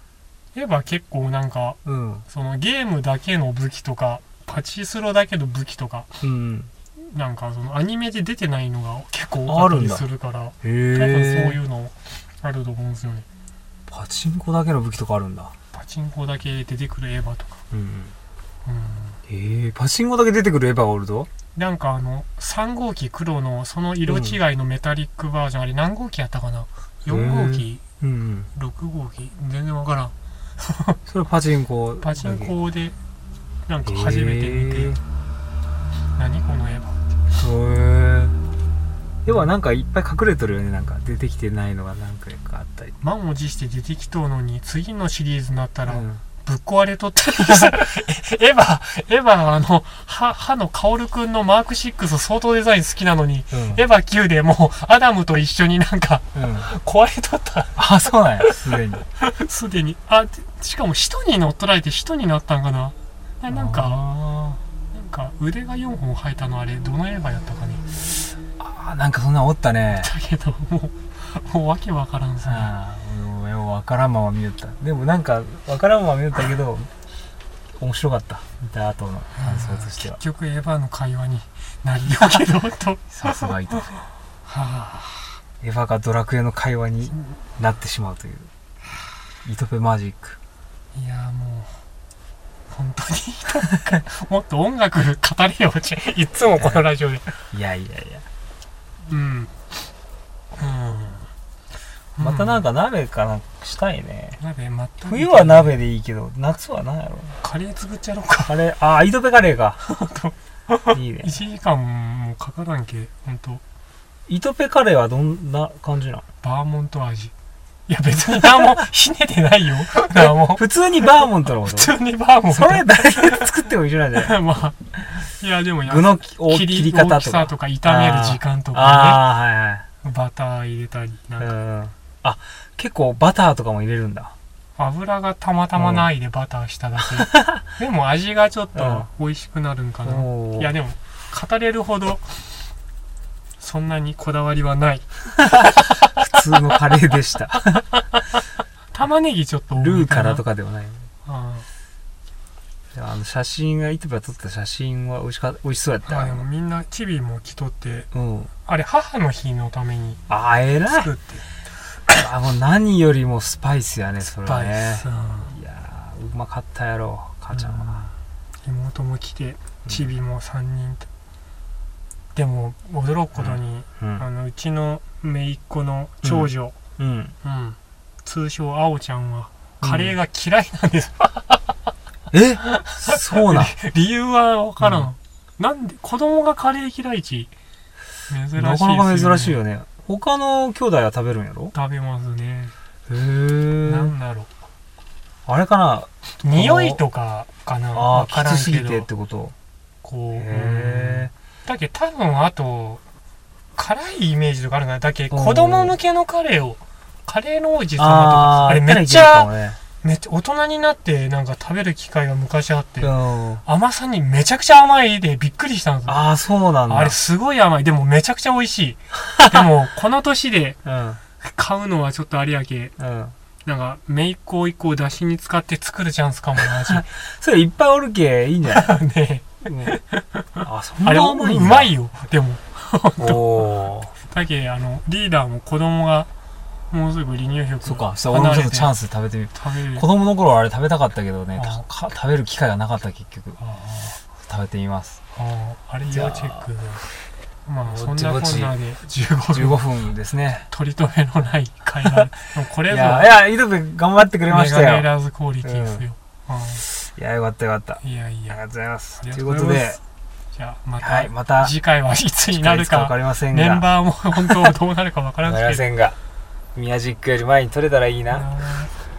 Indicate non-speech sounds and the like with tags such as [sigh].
エヴァ結構なんかうん。そのゲームだけの武器とかパチスロだけの武器とかうん。なんかそのアニメで出てないのが結構多かったりするからへ多分そういえ。うのあると思うんですよねパチンコだけの武器とかあるんだ。パチンコだけ出てくるエヴァとか、うん。うん、へえ。パチンコだけ出てくるエヴァがおるとなんかあの3号機黒のその色違いのメタリックバージョン、あれ何号機やったかな4号機うんうん。 6号機全然わからんそれパチンコだけ。パチンコでなんか初めて見へて何このエヴァえ。へえ。要はなんかいっぱい隠れとるよね。なんか出てきてないのが何回かあったり。満を持して出てきとうのに次のシリーズになったらうんぶっ壊れとったり [laughs] したエヴァエヴァあの歯歯のカオルくんのマーク6相当デザイン好きなのにうんエヴァ9でもうアダムと一緒になんかうん。壊れとったあ、そうなんや。すでに。すでに。あ、てしかも人に乗っ取られて人になったんかな。ななんか、あなんか腕が4本生えたのあれ、どの映画やったかね。ーあー、なんかそんなんおったね。だけど、もう、もうわけわからんさ。ああ、俺もわからんまま見よった。でもなんか、わからんまま見よったけど、面白かった。見た後の感想としては結。局エヴァの会話になりようけど、と。 [laughs] はさすがいと。あ、 [laughs] エヴァがドラクエの会話になってしまうという。イトペマジック。いや、もう、本当に、もっと音楽語れよ、うち。いつもこのラジオで。いやいやいや。うん。うん。またなんか、か鍋かなんかしたいね。鍋、まったり冬は鍋でいいけど、夏は何やろカレー作っちゃろうか。カレー、ああ、イトペカレーか。 [laughs] いいね。 1時間もかからんけ本当イトペカレーはどんな感じなのバーモント味いや別に何もひねってないよ何 [laughs] も普通にバーモントの [laughs] こと普通にバーモンそれ誰が作っても一緒なんじゃないト [laughs] まあいやでもや具の大切切りり方大ときか。さとか炒める時間とかあねバター入れたりなあ、んはいかはい。うん。あ、結構バターとかも入れるんだ。油がたまたまないでバターしただけ [laughs] でも味がちょっと美味しくなるんかなおーいやでも語れるほどそんなにこだわりはない普通のカレーで [laughs] した。玉ねぎちょっと多ルめーからとかかではない。ああの写真が、イトピア撮った写真は美味しか、美味しそうやっあまあでた。もみんなチビも着とってうん。あれ母の日のためにああ、偉い。作ってあもう何よりもスパイスやね、それはバイね。スいやー、うまかったやろ、母ちゃんは。妹も来てチビも3人と、でも驚くことに、うん。あのうちの姪っ子の長女、うん。うん通称あおちゃんはカレーが嫌いなんです、えそうなん。理由は分からん、うんなんで子供がカレー嫌いち [laughs] 珍しいですよねなかなか珍しいよね。他の兄弟は食べるんやろ食べますね、へなー。んだろうあれかな匂いとかかなああ、分かきらんつすけぎてっどてこと。こううんへだけど多分あと辛いイメージとかあるからだけど子供向けのカレーをカレーの王子様とかああーれ行たらめっいちけるかゃもねめっちゃ大人になってなんか食べる機会が昔あって、うん甘さにめちゃくちゃ甘いでびっくりしたんですよああそうなんだあれすごい甘い。でもめちゃくちゃ美味し [laughs] い。でも、この年で買うのはちょっとあれやけ、うんうんなんか、めいっ子を一個を出汁に使って作るチャンスかも [laughs] な、味。それいっぱいおるけいいんじゃないねうん [laughs] あそんあれ、なう甘いんだまいよ。でも。おーだけあの、リーダーも子供が、もうすぐ離乳食そっかそれ俺もちょっとチャンス。スで食べてみる食べる子。供の頃はあれ食べたかったけどねあたか食べる機会がなかった結局あ食べてみますーあー、あれ、要チじゃェあック。まあ、そぼんちなこぼちんなで15 15分、分ですね取り留めのない会 [laughs] 話。でもこいれぞ、やいやいいとこ頑張ってくれメましたガネよラーズクオリティですよ。あいやよかったよかったーいやいありがやと。うございますあとりがいとううごこざいとますでじゃあまた、はいまた次回はいつになるいつかわかかりませんがメンバーも本当どうなるかわからわなかりまくてせんが宮ジックより前に取れたらいいな